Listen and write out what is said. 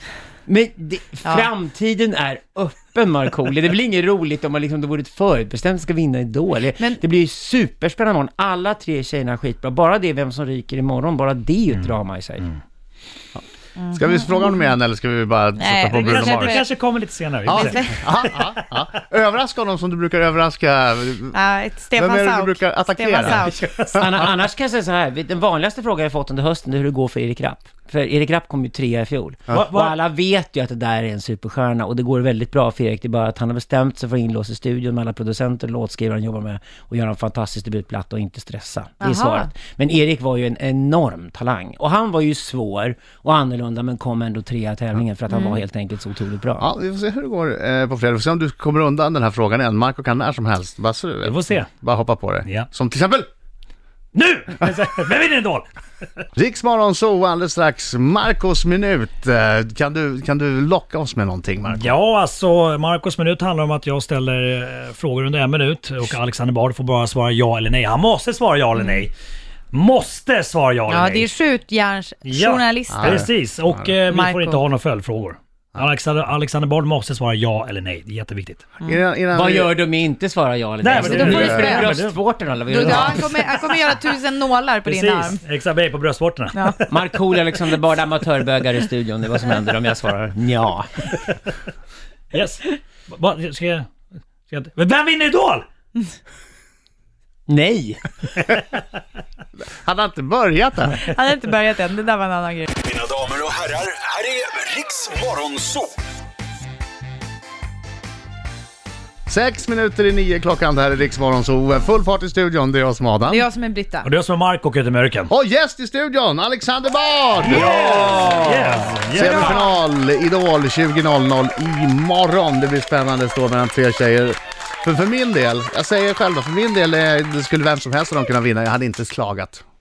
Men det, framtiden är öppen Markoolio. Det blir inget roligt om man liksom, det vore ett förutbestämt ska vinna Idol. Det- Men- det blir ju superspännande imorgon. Alla tre tjejerna är skitbra. Bara det vem som ryker imorgon, bara det är ju ett drama i sig. Ska vi fråga honom igen eller ska vi bara sätta Nej, på vi Bruno kanske, släpper- Mars? det kanske kommer lite senare. Ja, Vi får se. ja, ja, ja. Överraska honom som du brukar överraska. eh, Ja, ett Stefan Vem är det du Sauk. brukar attackera? Stefan Sauk. Anna, annars kan jag säga så här, vet- den vanligaste frågan jag fått under hösten det är hur det går för Erik Rapp. För Erik Rapp kom ju trea i fjol. Va- va- Och alla vet ju att det där är en superstjärna och det går väldigt bra för Erik. Det är bara att han har bestämt sig för att inlåsa i studion med alla producenter och låtskrivare han jobbar med och göra en fantastisk debutplatta och inte stressa. Det är Aha. svaret. Men Erik var ju en enorm talang. Och han var ju svår och annorlunda men kom ändå trea i tävlingen för att han var helt enkelt så otroligt bra. Ja, vi får se hur det går eh, på fredag. Vi får se om du kommer undan den här frågan än. Marco kan när som helst. Bara, så du Vi vet. får se. Bara hoppa på det. Ja. Som till exempel Nu! Vem vinner Idol? Riksmorgon så alldeles strax. Marcos minut. Eh, Kan du, kan du locka oss med någonting Marco? Ja, alltså Marcos minut handlar om att jag ställer eh, frågor under en minut och Alexander Bard får bara svara ja eller nej. Han måste svara ja eller nej. Måste svarar jag eller Ja, nej. det är skjutjärnsjournalister. Precis, och eh, vi Marco. får inte ha några följdfrågor. Alexander, Alexander Bard måste svara ja eller nej. Det är jätteviktigt. Innan, innan Vad vi- gör du om jag inte svarar ja eller Nej, nej? men Så det- då får du det- spela det- bröstvårtan eller vad Du, gör du, du? han, kommer, han kommer göra tusen nålar på din arm. Precis, exakt. Brej på bröstvårtorna. Markoolio Alexander Bard, amatörbögar i studion. Det är vad som händer om jag svarar ja. Yes. Va, va- ska jag, ska jag, Men vem vinner Idol? Nej! Hade han inte börjat där? Han hade inte börjat än, det där var en annan grej. Mina damer och herrar, här är Riks Morgonzoo! Sex minuter i nio klockan, det här är Riksmorgon, så eh, full fart i studion, det är jag som Adam. Det är jag som är Britta. Och du som är Marco och Ute i mörken. Och gäst i studion, Alexander Bard! Yes. yes. Semifinal, Idol 20.00 imorgon. Det blir spännande att stå mellan tre tjejer. För, för min del, jag säger själv för min del eh, det skulle vem som helst av dem kunna vinna. Jag hade inte slagat.